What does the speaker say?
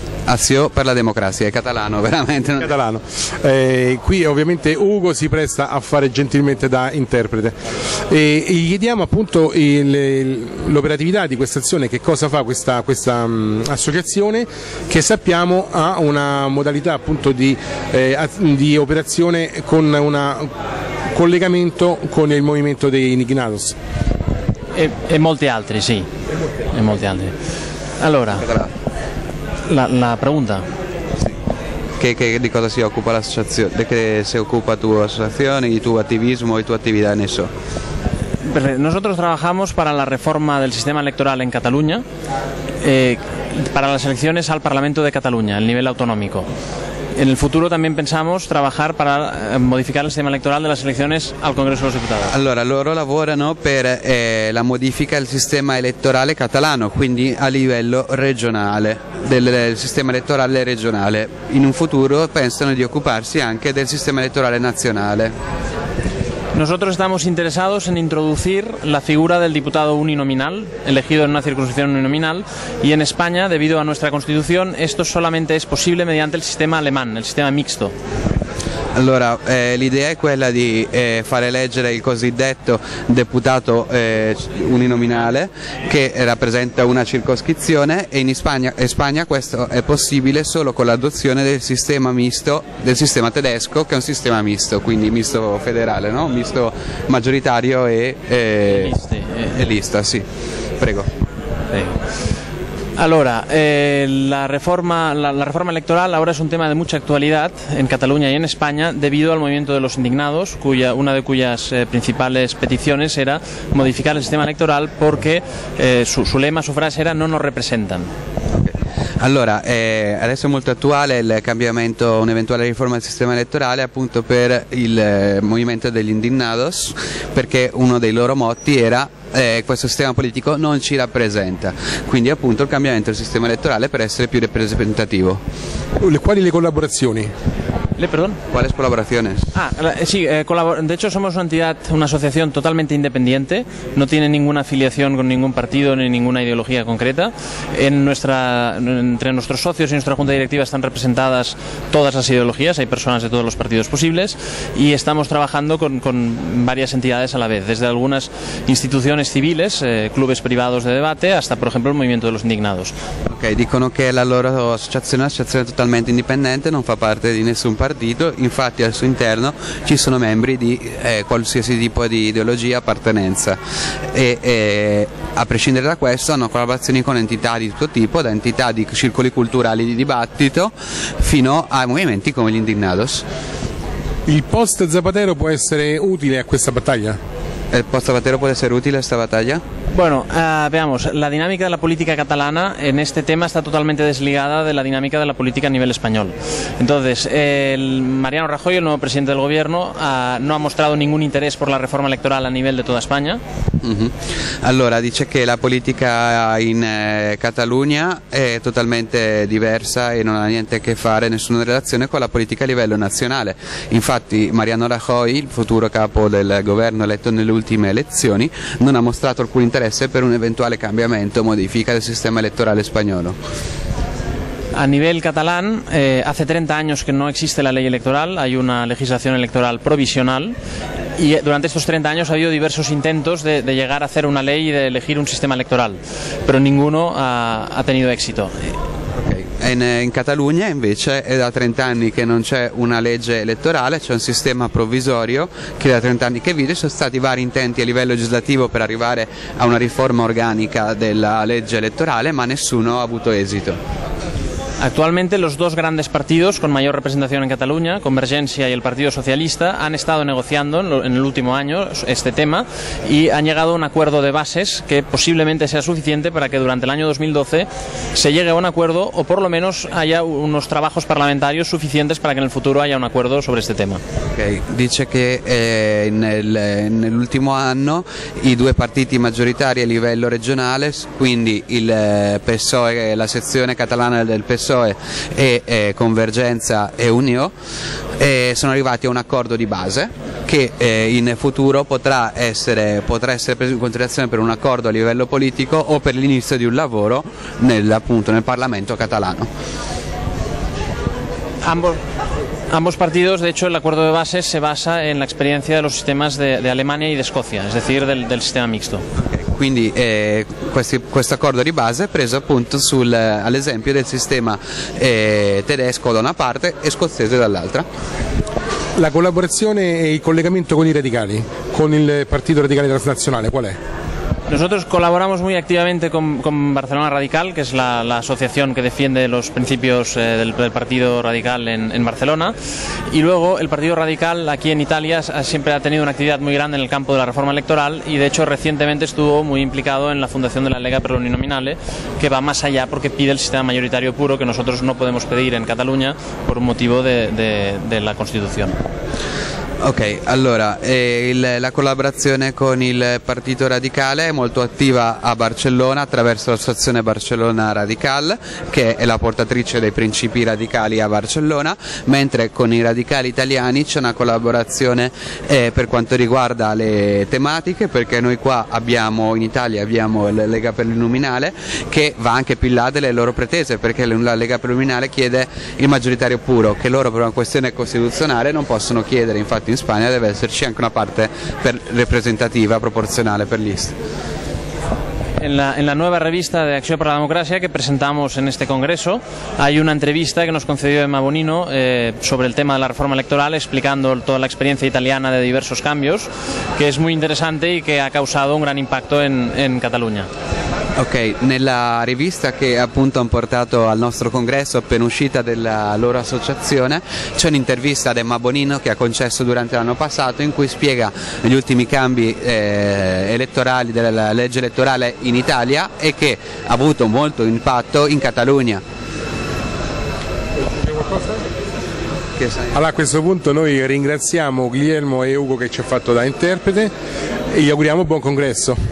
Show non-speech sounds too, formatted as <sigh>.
Azio per la democrazia, è catalano <laughs> veramente. Non... Catalano. Eh, qui ovviamente Ugo si presta a fare gentilmente da interprete e, e gli chiediamo appunto l'operatività di questa azione, che cosa fa questa, questa um, associazione che sappiamo ha una modalità appunto di, eh, di operazione con un collegamento con il movimento dei Indignados. E, e molti altri, sì. E molti altri. Allora, la, la pregunta. ¿Qué, qué, ¿De cosa si occupa la asociación? ¿De qué se ocupa tu asociación y tu activismo y tu actividad en eso? Nosotros trabajamos para la reforma del sistema electoral en Cataluña, eh, para las elecciones al Parlamento de Cataluña, el nivel autonómico. En el futuro también pensamos trabajar para eh, modificar el sistema electoral de las elecciones al Congreso de los Diputados. Allora, loro lavorano per eh, la modifica del sistema elettorale catalano, quindi a livello regionale, del, sistema elettorale regionale. In un futuro pensano di occuparsi anche del sistema elettorale nazionale. Nosotros estamos interesados en introducir la figura del diputado uninominal, elegido en una circunscripción uninominal, y en España, debido a nuestra Constitución, esto solamente es posible mediante el sistema alemán, el sistema mixto. Allora, eh, l'idea è quella di eh, fare eleggere il cosiddetto deputato eh, uninominale che rappresenta una circoscrizione e in Spagna, in Spagna, questo è possibile solo con l'adozione del sistema misto, del sistema tedesco che è un sistema misto, quindi misto federale, no? misto maggioritario e, e, e lista. Sì. Prego. Prego. Ahora, eh, la, reforma, la, reforma electoral ahora es un tema de mucha actualidad en Cataluña y en España debido al movimiento de los indignados, cuya, una de cuyas eh, principales peticiones era modificar el sistema electoral porque eh, su, lema, su frase era no nos representan. Allora, adesso è molto attuale il cambiamento, un'eventuale riforma del sistema elettorale appunto per il movimento degli indignados, perché uno dei loro motti era eh, questo sistema politico non ci rappresenta, quindi appunto il cambiamento del sistema elettorale per essere più rappresentativo. Quali le collaborazioni? ¿Le, perdón? ¿Cuáles colaboraciones? Ah, eh, sí, eh, de hecho somos una entidad, una asociación totalmente independiente, no tiene ninguna afiliación con ningún partido ni ninguna ideología concreta. En nuestra, entre nuestros socios y nuestra junta directiva están representadas todas las ideologías, hay personas de todos los partidos posibles y estamos trabajando con, con varias entidades a la vez, desde algunas instituciones civiles, eh, clubes privados de debate, hasta por ejemplo el movimiento de los indignados. Ok, dicono che la loro associazione è un'associazione totalmente indipendente, non fa parte di nessun partito partito, infatti al suo interno ci sono membri di eh, qualsiasi tipo di ideologia appartenenza e eh, a prescindere da questo hanno collaborazioni con entità di tutto tipo, da entità di circoli culturali di dibattito fino a movimenti come gli Indignados. Il post Zapatero può essere utile a questa battaglia? Il post Zapatero può essere utile a questa battaglia? Bueno, uh, veamos, la dinámica de la política catalana en este tema está totalmente desligada de la dinámica de la política a nivel español. Entonces, el Mariano Rajoy, el nuevo presidente del gobierno, uh, no ha mostrado ningún interés por la reforma electoral a nivel de toda España. Uh -huh. Allora, dice che la politica in eh, Catalogna è totalmente diversa e non ha niente a che fare, nessuna relazione con la politica a livello nazionale. Infatti Mariano Rajoy, il futuro capo del governo eletto nelle ultime elezioni, non ha mostrato alcun interesse interesse per un eventuale cambiamento o modifica del sistema electoral español. A nivel catalán, eh, hace 30 años que no existe la ley electoral, hay una legislación electoral provisional y durante estos 30 años ha habido diversos intentos de, de llegar a hacer una ley y de elegir un sistema electoral, pero ninguno ha, ha tenido éxito. In, in, Catalogna invece è da 30 anni che non c'è una legge elettorale, c'è un sistema provvisorio che da 30 anni che vive, ci sono stati vari intenti a livello legislativo per arrivare a una riforma organica della legge elettorale ma nessuno ha avuto esito. Actualmente los dos grandes partidos con mayor representación en Cataluña, Convergencia y el Partido Socialista, han estado negociando en, el último año este tema y han llegado a un acuerdo de bases que posiblemente sea suficiente para que durante el año 2012 se llegue a un acuerdo o por lo menos haya unos trabajos parlamentarios suficientes para que en el futuro haya un acuerdo sobre este tema. Ok, Dice che eh, nel- nell'ultimo anno i due partiti maggioritari a livello regionale, quindi il eh, PSOE, la sezione catalana del PSOE e eh, Convergenza e Unio, eh, sono arrivati a un accordo di base che eh, in futuro potrà essere, potrà essere preso in considerazione per un accordo a livello politico o per l'inizio di un lavoro nel, appunto, nel Parlamento catalano. Ambos, ambos partidos, de hecho, el acuerdo de bases se basa en la experiencia de los sistemas de, de Alemania y de Escocia, es decir, del, del sistema mixto. Quindi eh, questo accordo di base è preso appunto all'esempio del sistema eh, tedesco da una parte e scozzese dall'altra. La collaborazione e il collegamento con i radicali, con il Partito Radicale Transnazionale, qual è? Nosotros colaboramos muy activamente con, Barcelona Radical, que es la, asociación que defiende los principios eh, del, Partido Radical en, Barcelona. Y luego el Partido Radical aquí en Italia siempre ha tenido una actividad muy grande en el campo de la reforma electoral y de hecho recientemente estuvo muy implicado en la fundación de la Lega per l'Uninominale, que va más allá porque pide el sistema mayoritario puro que nosotros no podemos pedir en Cataluña por un motivo de la Constitución. Ok, allora eh, il- la collaborazione con il Partito Radicale è molto attiva a Barcellona attraverso l'associazione Barcellona Radical che è la portatrice dei principi radicali a Barcellona, mentre con i radicali italiani c'è una collaborazione eh, per quanto riguarda le tematiche perché noi qua abbiamo in Italia abbiamo la Lega per l'Illuminale che va anche più in là delle loro pretese perché la Lega per l'Illuminale chiede il maggioritario puro che loro per una questione costituzionale non possono chiedere, infatti in Spagna deve esserci anche una parte per- rappresentativa proporzionale per liste. En la, en la nueva revista de Acción por la Democracia que presentamos en este congreso hay una entrevista que nos concedió Emma Bonino eh, sobre el tema de la reforma electoral explicando toda la experiencia italiana de diversos cambios que es muy interesante y que ha causado un gran impacto en Cataluña. Ok, nella rivista che appunto hanno portato al nostro congresso appena uscita della loro associazione c'è un'intervista ad Emma Bonino che ha concesso durante l'anno passato in cui spiega gli ultimi cambi eh, elettorali della legge elettorale in Italia e che ha avuto molto impatto in Catalogna. Allora a questo punto noi ringraziamo Guglielmo e Ugo che ci ha fatto da interprete e gli auguriamo buon congresso.